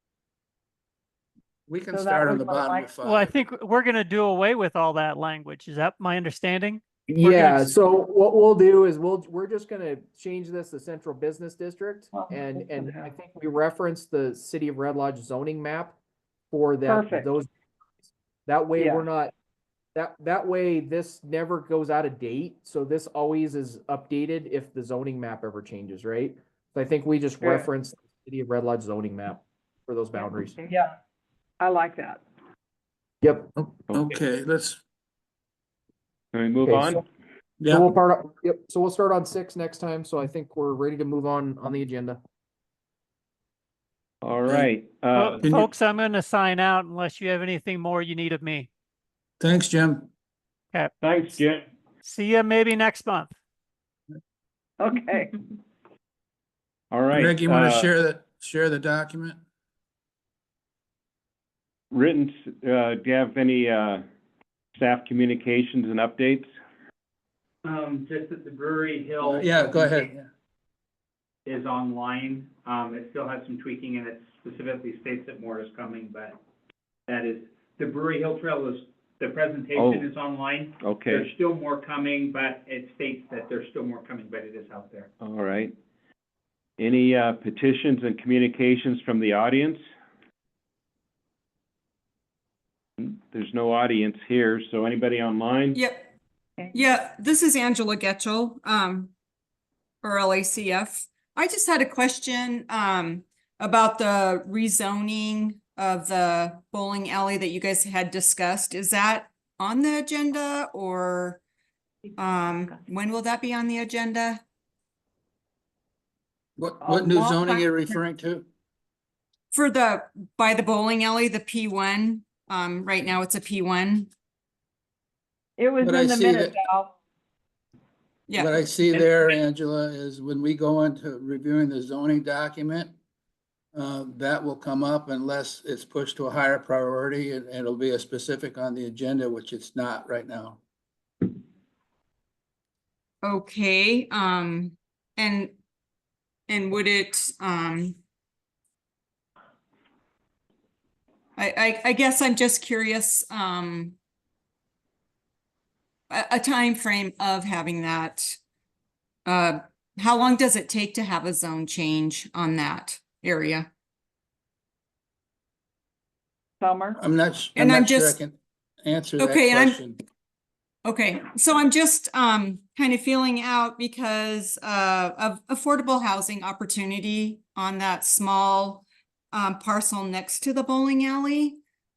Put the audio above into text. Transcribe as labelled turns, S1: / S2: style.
S1: We can
S2: So that
S1: start on
S2: was
S1: the
S2: my
S1: bottom
S2: like-
S1: of
S3: Well, I
S1: five.
S3: think we're gonna do away with all that language. Is that my understanding? gonna
S4: yeah,
S3: s-
S4: so what we'll do is we'll, we're just gonna change this to central business district.
S2: Well,
S4: And,
S2: that's
S4: and
S2: gonna
S4: I
S2: happen.
S4: think we reference the city of Red Lodge zoning map for that,
S2: Perfect.
S4: those. That way
S2: Yeah.
S4: we're not, that, that way this never goes out of date, so this always is updated if the zoning map ever changes, right? So I think we just
S2: Sure.
S4: reference the city of Red Lodge zoning map for those boundaries.
S2: Yeah. I like that.
S4: Yep.
S5: Okay,
S1: Okay, let's,
S5: can we move
S4: Okay,
S5: on?
S4: so- So
S1: yeah,
S4: we'll part, yep, so we'll start on six next time, so I think we're ready to move on, on the agenda.
S5: All right,
S3: Well,
S5: uh,
S1: can you-
S3: Folks, I'm gonna sign out unless you have anything more you need of me.
S1: thanks, Jim.
S5: thanks, Jim.
S3: See you maybe next month.
S2: Okay.
S5: All right.
S1: Greg, you want to
S5: uh,
S1: share that, share the document?
S5: written, s- uh, do you have any, uh, staff communications and updates?
S6: Um, just that the Brewery Hill.
S1: Uh, Yeah, go ahead.
S6: Is online. Um, it still has some tweaking and it specifically states that more is coming, but that is, the Brewery Hill Trail is, the
S5: Oh.
S6: presentation is online.
S5: Okay,
S6: There's still more coming, but it states that there's still more coming, but it is out there.
S5: all right. Any, uh, petitions and communications from the audience? There's no audience here, so anybody online?
S7: Yep.
S2: Okay.
S7: Yeah, this is Angela Getchell, um, or LACF. I just had a question, um, about the rezoning of the bowling alley that you guys had discussed. Is that on the agenda or, um, when will that be on the agenda?
S1: What,
S2: Uh,
S1: what new
S2: law
S1: zoning
S2: practice-
S1: are you referring to?
S7: For the, by the bowling alley, the P one, um, right now it's a P one.
S2: It was
S1: But I
S2: in the
S1: see
S2: minutes,
S1: that-
S2: Al.
S7: Yeah.
S1: What I see there, Angela, is when we go into reviewing the zoning document, uh, that will come up unless it's pushed to a higher priority and and it'll be a specific on the agenda, which it's not right now.
S7: Okay, um, and, and would it, um, I, I, I guess I'm just curious, um, a, a timeframe of having that. Uh, how long does it take to have a zone change on that area?
S2: Summer.
S1: I'm not, s- I'm
S7: And I'm
S1: not sure I
S7: just-
S1: can answer that
S7: Okay, and I'm-
S1: question.
S7: Okay, so I'm just, um, kind of feeling out because, uh, of affordable housing opportunity on that small, um, parcel next to the bowling alley.